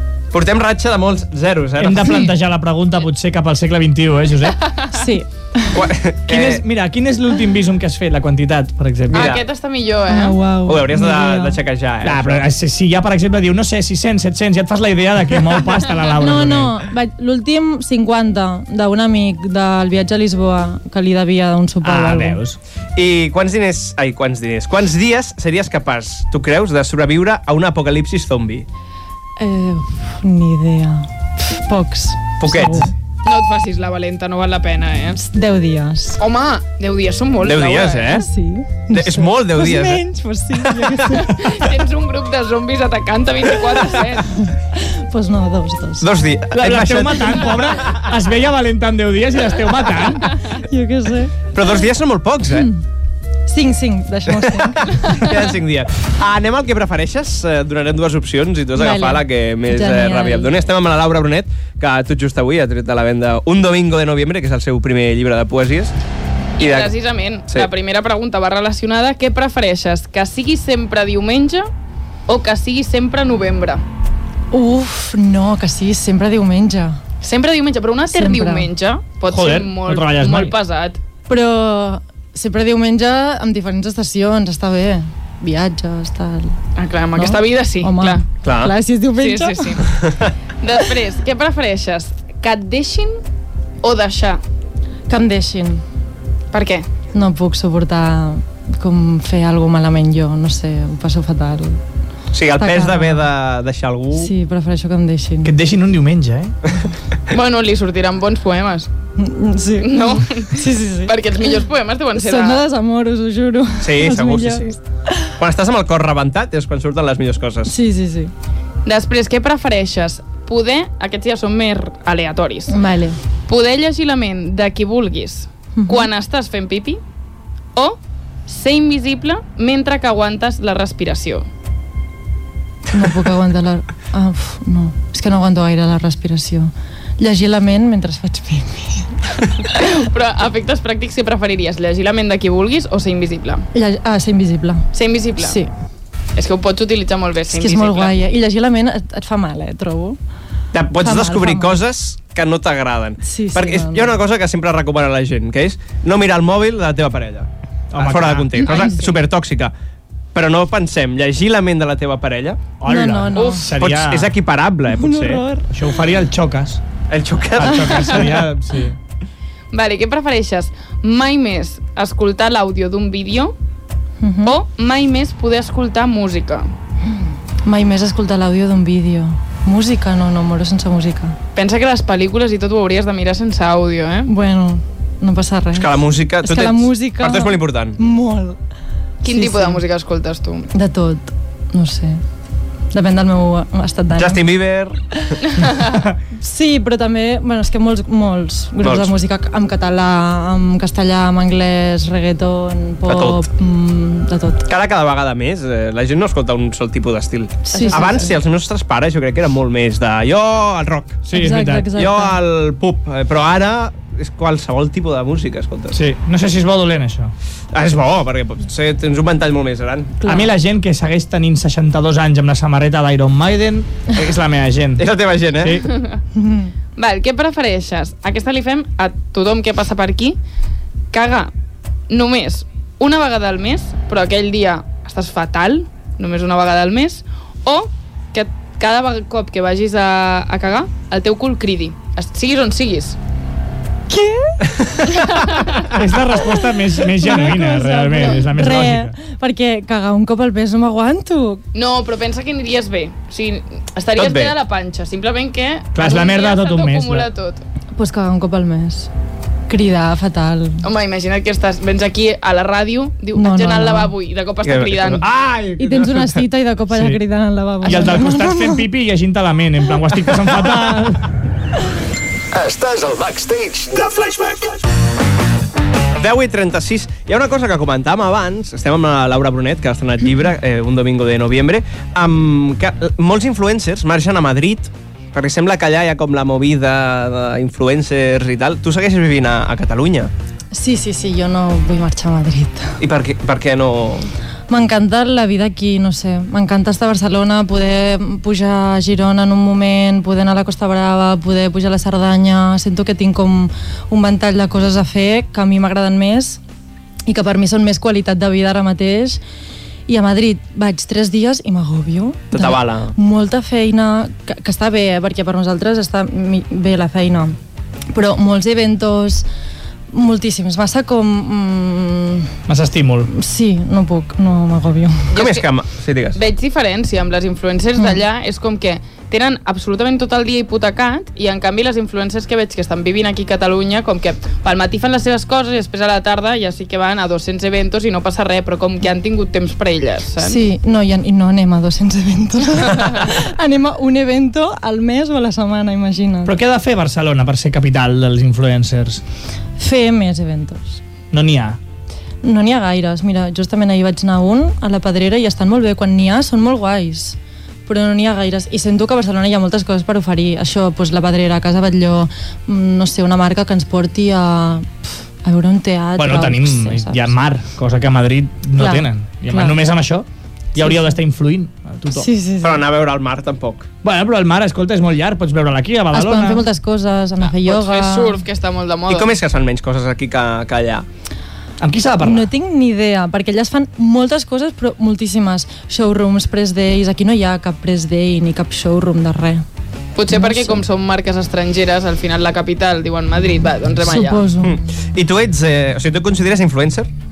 Portem ratxa de molts zeros, eh? Hem de plantejar la pregunta potser cap al segle XXI, eh, Josep? Sí. Qua- Quin és, mira, quin és l'últim visum que has fet, la quantitat, per exemple? Eh. Ah, Mira. aquest està millor, eh? Ah, uau. Ho hauries de, Ni idea. de xequejar, eh? Ah, però si, si ja, per exemple, diu, no sé, 600, 700, ja et fas la idea de que mou pasta la Laura. No, també. no, vaig- l'últim 50 d'un amic del viatge a Lisboa que li devia d'un sopar Ah, o alguna veus. I quants diners... Ai, quants diners? Quants dies series capaç, tu creus, de sobreviure a un apocalipsis zombi? Eh, uf, ni idea. Pf, Pocs. Poquets. segur. No et facis la valenta, no val la pena, eh? 10 dies. Ah, Home, 10 dies són molts, 10 dies, eh? Sí. De- és molt, 10 dies, eh? Menys, pues sí. jo què sé. eh? Tens un grup de zombis atacant-te 24-7. pues no, dos, dos. Dos dies. La- L'esteu matant, pobra. Es veia valenta en 10 dies i l'esteu matant. Jo què sé. Però dos dies són molt pocs, eh? Mm. 5, 5, deixem-ho 5. Queden cinc dies. Anem al que prefereixes. Eh, Donarem dues opcions i tu has Vale. d'agafar la que més eh, Genial. ràbia et doni. Estem amb la Laura Brunet, que tot just avui ha tret de la venda Un domingo de noviembre, que és el seu primer llibre de poesies. I precisament, Sí. sí. la primera pregunta va relacionada. Què prefereixes, que sigui sempre diumenge o que sigui sempre novembre? Uf, no, que sí, sempre diumenge. Sempre diumenge, però un alter Sempre. diumenge pot Joder, ser no molt, treballes molt mai. pesat. Però sempre diumenge amb diferents estacions, està bé. Viatges, tal. Ah, clar, amb No? no? aquesta vida sí, Home, clar. Clar. clar, si és Sí, diumenge... sí, sí. Després, què prefereixes? Que et deixin o deixar? Que em deixin. Per què? No puc suportar com fer alguna malament jo, no sé, ho passo fatal. O sigui, el Està pes cara. d'haver de deixar algú... Sí, prefereixo que em deixin. Ah, Que et deixin un diumenge, eh? Bueno, li sortiran bons poemes, Mm, Sí. no? Sí, sí, sí. Perquè els millors poemes deuen ser Són de desamor, us ho juro. Sí, Els segur, sí, sí. millors. Quan estàs amb el cor rebentat és quan surten les millors coses. Sí, sí, sí. Després, què prefereixes? Poder, aquests ja són més aleatoris, Vale. poder llegir la ment de qui vulguis Mhm. quan estàs fent pipi o ser invisible mentre que aguantes la respiració. No puc aguantar la... Ah, uf, no. És que no aguanto gaire la respiració. Llegir la ment mentre faig pipi. Però a efectes pràctics, si preferiries llegir la ment de qui vulguis o ser invisible? Lleg... Ah, ser invisible. Ser invisible? Sí. És que ho pots utilitzar molt bé, És ser que és invisible. molt guai, eh? I llegir la ment et, et fa mal, eh? Trobo. Ja, pots Fa mal, descobrir fa mal. coses que no t'agraden. Sí, sí, Perquè és, no, no. hi ha una cosa que sempre recomana la gent, que és no mirar el mòbil de la teva parella. Home, Home, fora clar. de context. Cosa Ai, sí. supertòxica. Però no pensem, llegir la ment de la teva parella Hola. No, no, no. Uf, seria... pots, és equiparable, eh, potser. Això ho faria el Xocas. El El xocat. Xocas seria... Sí. Vale, què prefereixes? Mai més escoltar l'àudio d'un vídeo Uh -huh. o mai més poder escoltar música? Mai més escoltar l'àudio d'un vídeo. Música? No, no, moro sense música. Pensa que les pel·lícules i tot ho hauries de mirar sense àudio, eh? Bueno, no passa res. És que la música... És tu que la tens- música- Per tu és molt important. Molt. Quin tipus de música escoltes tu? De tot, no ho sé. Depèn del meu estat d'ànim. Justin Bieber... Sí, però també, bueno, és que molts, molts grups Molts. de música en català, en castellà, en anglès, reggaeton, pop, tot. Mm, de tot. Cada, cada vegada més, eh, la gent no escolta un sol tipus d'estil. Sí, sí, Abans, sí. si els nostres pares, jo crec que era molt més de... Jo, el rock. Sí, és Exacte, veritat. exacte. Jo, el pop. Eh, Però ara és qualsevol tipus de música, escolta. Sí. No sé si és bo o dolent, això. Ah, és bo, perquè potser tens un ventall molt més gran. Clar. A mi la gent que segueix tenint 62 anys amb la samarreta d'Iron Maiden és la meva gent. És la teva gent, eh? Sí. Val, què prefereixes? Aquesta li fem a tothom que passa per aquí. Cagar només una vegada al mes, però aquell dia estàs fatal, només una vegada al mes, o que cada veg- cop que vagis a, a cagar, el teu cul cridi. Es- Siguis on siguis. Què? És la resposta més, més genuïna, realment. És la més Re, lògica. perquè cagar un cop al pes no m'aguanto. No, però pensa que aniries bé. O sigui, estaries Tot bé. bé. de la panxa. Simplement que... Clar, és la en un merda dia de tot se un mes, t'acumula va. tot. Doncs pues cagar un cop al mes. Cridar, fatal. Home, imagina't que estàs, vens aquí a la ràdio, diu, No, no, haig no, d'anar al no. lavabo i de cop està cridant. Ah, Ai! I tens una cita i de cop allà Sí. sí. cridant al lavabo. I el del costat fent pipi i llegint-te la ment, en plan, ho estic passant fatal. Estàs al backstage de Flashback. 10 i 36. Hi ha una cosa que comentàvem abans, estem amb la Laura Brunet, que ha estrenat llibre eh, un domingo de novembre, amb que eh, molts influencers marxen a Madrid perquè sembla que allà hi ha com la movida d'influencers i tal. Tu segueixes vivint a, a Catalunya. Sí, sí, sí, jo no vull marxar a Madrid. I per què, per què no... M'encanta la vida aquí, no sé. M'encanta estar a Barcelona, poder pujar a Girona en un moment, poder anar a la Costa Brava, poder pujar a la Cerdanya... Sento que tinc com un ventall de coses a fer que a mi m'agraden més i que per mi són més qualitat de vida ara mateix. I a Madrid vaig tres dies i m'agobio. Te De t'abala. Molta feina, que, que està bé, eh, perquè per nosaltres està mi- bé la feina. Però molts eventos, moltíssims. Massa com... Mm, Massa estímul. Sí, no puc, no m'agobio. Com és és que- que... ma- Sí, digues. Veig diferència amb les influencers Mm. d'allà, és com que tenen absolutament tot el dia hipotecat i en canvi les influencers que veig que estan vivint aquí a Catalunya com que pel matí fan les seves coses i després a la tarda ja sí que van a 200 eventos i no passa res, però com que han tingut temps per elles, saps? Sí, no, i, i no anem a 200 eventos. anem a un evento al mes o a la setmana, imagina't. Però què ha de fer Barcelona per ser capital dels influencers? Fer més eventos. No n'hi ha. No n'hi ha gaires. Mira, justament ahir vaig anar a un, a la Pedrera, i estan molt bé. Quan n'hi ha, són molt guais. Però no n'hi ha gaires. I sento que a Barcelona hi ha moltes coses per oferir. Això, doncs, la Pedrera, Casa Batlló, mm, no sé, una marca que ens porti a, pf, a veure un teatre. Bueno, o tenim, jo què sé, hi ha saps? mar, cosa que a Madrid no Clar, tenen. I a clar. mar, només amb això ja hauríeu d'estar influint a tothom. Sí, sí, sí. Però anar a veure el mar tampoc. Bueno, però el mar, escolta, és molt llarg, pots veure'l aquí, a Es Badalona. poden fer moltes coses, anar a fer Pots ioga... fer surf, que està molt de moda. I com és que es fan menys coses aquí que, que allà? Amb qui s'ha de parlar? No tinc ni idea, perquè allà es fan moltes coses, però moltíssimes. Showrooms, press days, aquí no hi ha cap press day ni cap showroom de res. Potser No sé. perquè com són marques estrangeres, al final la capital diuen Madrid, va, doncs anem allà. Suposo. Mm. I tu ets... Eh, o sigui, tu et consideres influencer?